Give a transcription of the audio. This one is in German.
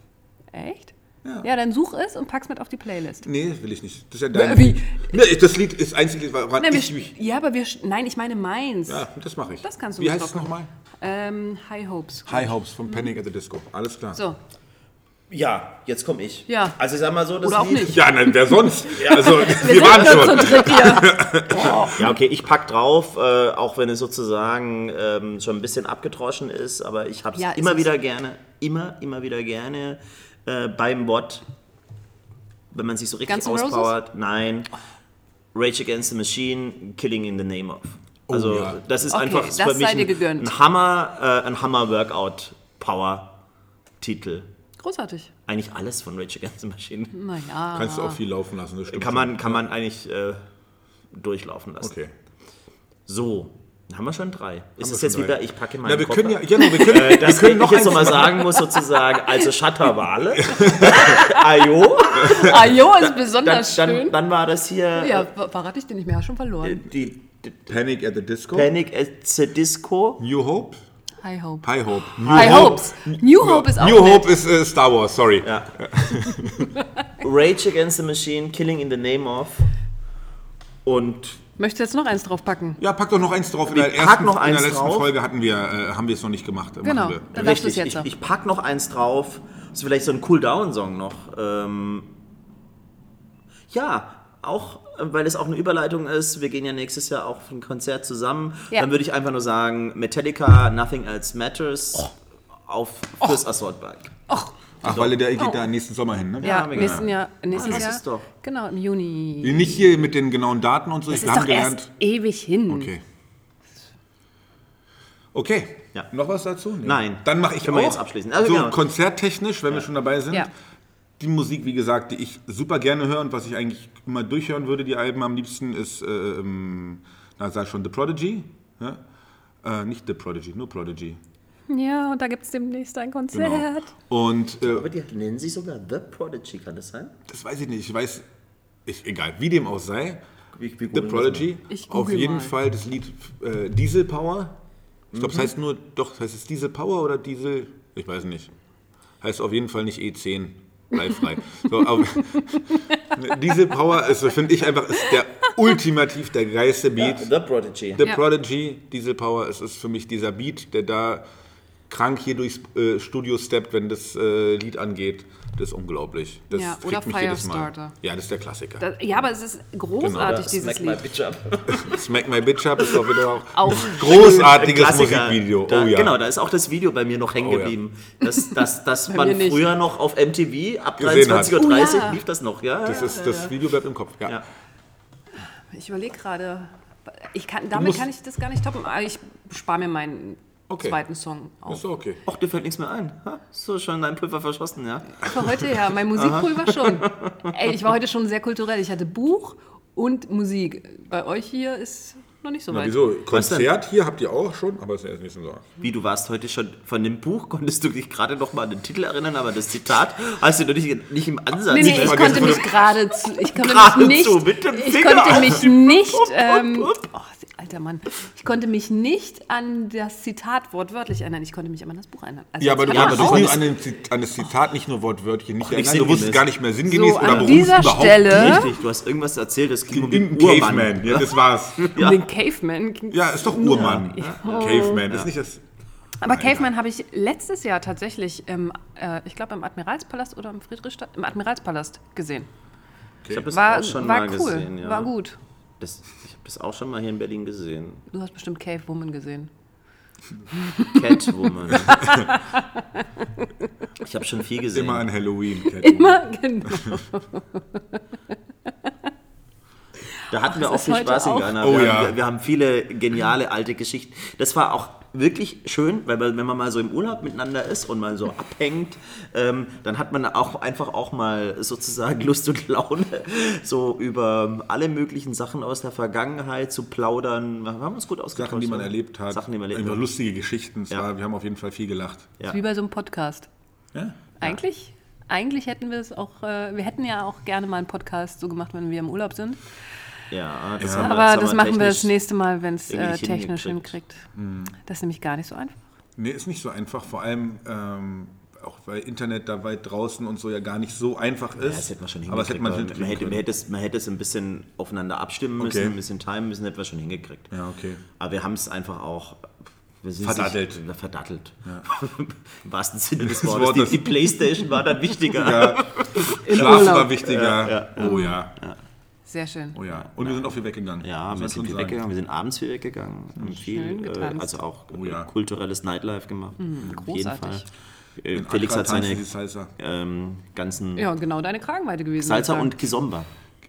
Echt? Ja. ja, dann such es und pack's mit auf die Playlist. Nee, will ich nicht. Das ist ja dein Wie? Lied. Nee, ich- das Lied ist das einzige Lied, woran Nein, wir, ich sch- mich... ja, aber wir. sch- Nein, ich meine meins. Ja, das mache ich. Das kannst du Wie mit heißt es drauf nochmal? Ähm, High Hopes. High Hopes von Panic at the Disco. Alles klar. So, Ja, jetzt komme ich. Ja. Also ich sag mal so, das Oder auch Lied, nicht. Ja, nein, wer sonst? Also, wir, waren Das ist so schon. ein Trick hier. Ja, okay, ich pack drauf, äh, auch wenn es sozusagen ähm, schon ein bisschen abgedroschen ist, aber ich hab's Ja, ist immer es. wieder gerne, immer, immer wieder gerne äh, beim Bot, wenn man sich so richtig Guns N' Roses? auspowert. Nein. Rage Against the Machine, Killing in the Name of. Also, ja. das ist Okay, einfach ist das für mich sei dir ein, gegönnt. ein Hammer, äh, ein Hammer-Workout-Power-Titel. Großartig. Eigentlich alles von Rage Against the Machine. Mhm. Naja. Kannst du auch viel laufen lassen, das stimmt Kann man, kann man eigentlich äh, durchlaufen lassen. schon. Okay. So, dann haben wir schon drei. Ist es wir jetzt schon drei. wieder, ich packe mal Na, wir Kopf können ja... ab. Äh, Genau, wir können, wir das, können was noch ich jetzt eins nochmal machen. sagen muss, sozusagen, also Schatterwale, Ajo, Ajo Ah, ist dann, besonders dann, schön. dann war das hier äh, ja, ver- verrate ich dir nicht mehr, hast schon verloren. die, die Panic at the Disco. Panic at the Disco. New Hope? High Hope. Äh, High Hope. New High Hopes. New Hope ist auch New nett. Hope ist äh, Star Wars, sorry. Rage Against the Machine, Killing in the Name of und Möchtest du jetzt noch eins draufpacken? Ja, pack doch noch eins drauf. In der, pack ersten, noch in eins der letzten drauf. Folge hatten wir, äh, haben wir es noch nicht gemacht. Machen Genau. wir. Dann darfst du es richtig, jetzt ich, auch. ich pack noch eins drauf, ist vielleicht so ein Cool-Down-Song noch. Ähm, ja, auch, äh, weil es auch eine Überleitung ist, wir gehen ja nächstes Jahr auch auf ein Konzert zusammen, Ja. dann würde ich einfach Oh. nur sagen, Metallica, Nothing Else Matters, auf fürs Assault Bike. Och, Ach, weil der geht da nächsten Sommer hin, ne? Ja, haben wir nächsten gelernt. Jahr, nächstes das Jahr. ist doch- Genau, im Juni. Nicht hier mit den genauen Daten und so. Das ich ist habe doch gelernt. erst ewig hin. Okay. Okay. Ja. Noch was dazu? Nee. Nein. Dann mache ich Können auch. wir jetzt abschließen. Also so genau. konzerttechnisch, wenn wir schon dabei sind. Ja. Die Musik, wie gesagt, die ich super gerne höre und was ich eigentlich immer durchhören würde, die Alben am liebsten, ist, äh, ähm, na, sag schon, The Prodigy. Ja? Äh, nicht The Prodigy, nur Prodigy. Ja, und da gibt es demnächst ein Konzert. Genau. Und äh, Aber die nennen sie sogar The Prodigy, kann das sein? das weiß ich nicht, ich weiß, ich, egal, wie dem auch sei, Wie- wie The googeln wir das Prodigy, Ich auf google jeden mal. Fall das Lied äh, Diesel Power. Ich Mhm. glaube, es heißt nur, doch, heißt es Diesel Power oder Diesel, ich weiß nicht. Heißt auf jeden Fall nicht E E10, bleib frei. so, aber, Diesel Power ist, finde ich einfach, ist der ultimativ der geilste Beat. The Prodigy. The Ja. Prodigy, Diesel Power, es ist für mich dieser Beat, der da krank hier durchs äh, Studio steppt, wenn das äh, Lied angeht. Das ist unglaublich. Das Ja, kriegt oder mich jedes Mal. Firestarter. Ja, das ist der Klassiker. Da- Ja, aber es ist großartig, dieses Smack My Lied. Bitch Up. Smack My Bitch Up ist doch wieder auch Auch. großartiges Klassiker. Musikvideo. Da, oh ja. Genau, da ist auch das Video bei mir noch hängen Oh ja. geblieben. Das, das, das mir man nicht. früher noch auf MTV ab Gesehen hat. 23.30 Uhr Oh ja. lief das noch. Ja, das, ja. ist, das Video bleibt im Kopf. Ja. Ja. Ich überlege gerade. Ich kann, musst- damit kann ich das gar nicht toppen, aber ich spare mir meinen Okay. zweiten Song Ist auf. doch okay. Och, dir fällt nichts mehr ein. Ha? So schon dein Pulver verschossen, ja. Für heute ja, mein Musikpulver schon. Ey, ich war heute schon sehr kulturell. Ich hatte Buch und Musik. Bei euch hier ist noch nicht so Na, weit. wieso? Was denn? Konzert hier habt ihr auch schon, aber es ist erst nächsten Sommer. Wie, du warst heute schon von dem Buch, konntest du dich gerade noch mal an den Titel erinnern, aber das Zitat hast du doch nicht, nicht im Ansatz. Nee, nee, ich Vergessen konnte von mich dem- gerade zu, ich konnte Geradezu, mich nicht, mit dem ich Finger konnte auf mich nicht, ähm, oh, alter Mann, ich konnte mich nicht an das Zitat wortwörtlich erinnern, ich konnte mich aber an das Buch erinnern. Also Ja, aber du das Ja, hat kannst aber auch du dich nur konntest- an, den Zit- an das Zitat nicht nur wortwörtlich nicht nicht erinnern. Du wusstest sinngemäß. gar nicht mehr sinngemäß So, oder an worum dieser es überhaupt Stelle- geht. Richtig, du hast irgendwas erzählt, es ging um Im den Urmann. Caveman, ja, das war's. um den Caveman. Ja, ist doch Urmann. Caveman ist nicht das. Aber Alter. Caveman habe ich letztes Jahr tatsächlich, im, äh, ich glaube im Admiralspalast oder im Friedrichstadt, im Admiralspalast gesehen. Ich habe das War, auch schon war mal cool, gesehen. Ja. war gut. Das, ich habe das auch schon mal hier in Berlin gesehen. Du hast bestimmt Cave Woman gesehen. Catwoman. ich habe schon viel gesehen. Immer an Halloween. Immer, genau. Da hatten wir das auch ist viel heute Spaß in auch. Ghana. Oh wir, ja. haben, wir, wir haben viele geniale alte Geschichten. Das war auch wirklich schön, weil man- wenn man mal so im Urlaub miteinander ist und mal so abhängt, ähm, dann hat man auch einfach auch mal sozusagen Lust und Laune, so über alle möglichen Sachen aus der Vergangenheit zu plaudern. Wir haben uns gut ausgetauscht. Sachen, die man ja. erlebt hat. Sachen, die man erlebt Einfach hat. lustige Geschichten. Es Ja. war, wir haben auf jeden Fall viel gelacht. Ja. Wie bei so einem Podcast. Ja? Eigentlich, eigentlich hätten wir es auch, äh, wir hätten ja auch gerne mal einen Podcast so gemacht, wenn wir im Urlaub sind. Ja, das Ja. haben wir- Aber haben das machen wir das technisch- nächste Mal, wenn es äh, irgendwie nicht technisch hingekriegt. hinkriegt. Das ist nämlich gar nicht so einfach. Nee, ist nicht so einfach. Vor allem ähm, auch, weil Internet da weit draußen und so ja gar nicht so einfach ist. Ja, das hätte man schon Aber das hätte hingekriegt. man aber hinkriegen man, hätte, man, können. hätte es, man hätte es ein bisschen aufeinander abstimmen müssen, Okay. ein bisschen timen müssen, hätten wir schon hingekriegt. Ja, okay. Aber wir haben es einfach auch wir sind Verdattelt. Sich, verdattelt. Im wahrsten Sinne des Des Wortes. Wortes. Die, die Playstation war dann wichtiger. Schlaf Urlaub. war wichtiger. Oh ja. Sehr schön. Oh ja. Und wir sind auch viel weggegangen. Ja, muss man wir sind schon viel sagen. weggegangen, wir sind abends viel weggegangen, haben viel, äh, getanzt. Mhm, also auch Oh ja. kulturelles Nightlife gemacht. Auf jeden großartig. Fall. Äh, In Felix Accra hat seine tanzen die Salsa. ähm, ganzen Ja, und genau deine Kragenweite gewesen. Salsa würde ich und Kizomba.